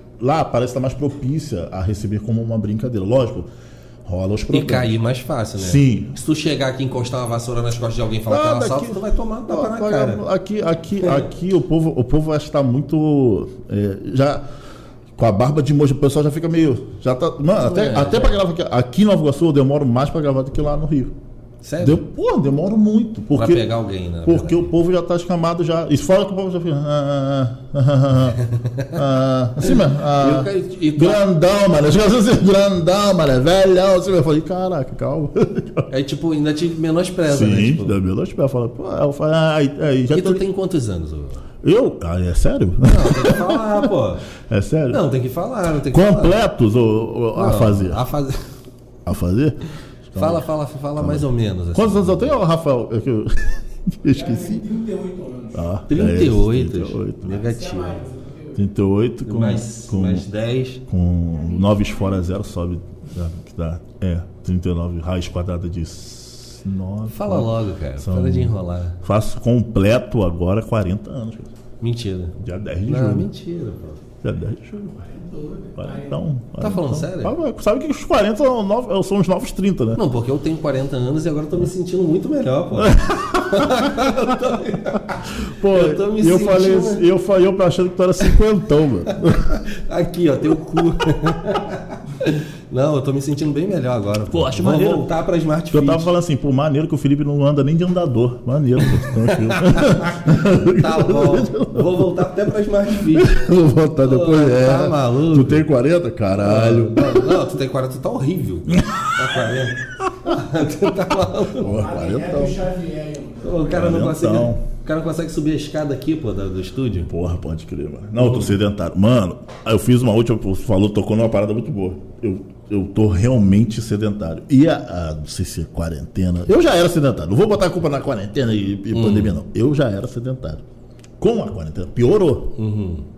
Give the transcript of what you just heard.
lá parece estar mais propícia a receber como uma brincadeira. Lógico, rola os E problemas. cair mais fácil, né? Sim. Se tu chegar aqui e encostar uma vassoura nas costas de alguém e falar que Ah, ela daqui- assalto, tu vai tomar um tapa na Ah, cara. É. Aqui, aqui, aqui o povo, o povo acho que tá muito. é, já. Com a barba de mojo, o pessoal já fica meio. Já tá. Mano, até, É. até pra gravar aqui. Aqui em Nova Iguaçu eu demoro mais pra gravar do que lá no Rio. Sério? Deu, porra, demoro muito. Porque, Pra pegar alguém, né? Porque Verdade. o povo já tá escamado já. E fora que o povo já fica. ah, ah, ah, ah, ah, assim mesmo. E ah, o cara- e tu- grandão, mano. Os caras assim, grandão, mano. Velhão. Assim mesmo. Eu falei, caraca, calma. É tipo, ainda te menospreza, né? Sim, Tipo, da minha loja. Eu falo, pô, eu falo, ai, ai, já E tu tô- tem quantos anos? ô? Eu? Ah, é sério? Não, tem que falar, pô. É sério? Não, tem que falar, não tem que falar. Completos ou, ou a Não, Assim, fazer? A fazer. A fazer? Fala, fala, fala mais ou menos. assim. Tá Quantos anos eu tenho, Rafael? É que Eu, eu esqueci. 38 anos. Ah, é esse, 38. 38. Negativo. 38 com, mais, com, mais 10. com 9 fora 0 sobe. dá- que dá, é, 39 raiz quadrada de 9. Fala logo, cara. São- Para de enrolar. Faço completo agora 40 anos. cara. Mentira. Dia 10 de Não, julho. mentira, pô. Dia 10 de julho. Quarentão. Tá falando sério? Sabe que os 40 são, novos, são os novos 30, né? Não, porque eu tenho 40 anos e agora eu tô me sentindo muito melhor, pô. Pô, eu tô me e eu sentindo- falei, assim- eu falei, eu achando que tu era cinquentão, mano. Aqui, ó, tem o cu. Não, eu tô me sentindo bem melhor agora. Pô, acho Vou maneiro. voltar pra Smart Eu Fit. tava falando assim, pô, maneiro que o Felipe não anda nem de andador. Maneiro, pô, então tranquilo. Tá bom. Vou voltar até pra Smart Fit. Vou voltar depois, Pô, é. tá maluco? Tu tem 40? Caralho. Não, não, tu tem 40, tu tá horrível. Tá 40. tu tá maluco. Pô, Neto 40. Xavier, mano. O cara não consegue. Quarentão. O cara não consegue subir a escada aqui, pô, da- do estúdio. Porra, pode crer, mano. Não, eu tô sedentário. Mano, eu fiz uma última, você falou, tocou numa parada muito boa. Eu, eu tô realmente sedentário. E a, a- não sei se é quarentena. Eu já era sedentário. Não vou botar a culpa na quarentena e, e pandemia, não. Eu já era sedentário. Com a quarentena, piorou.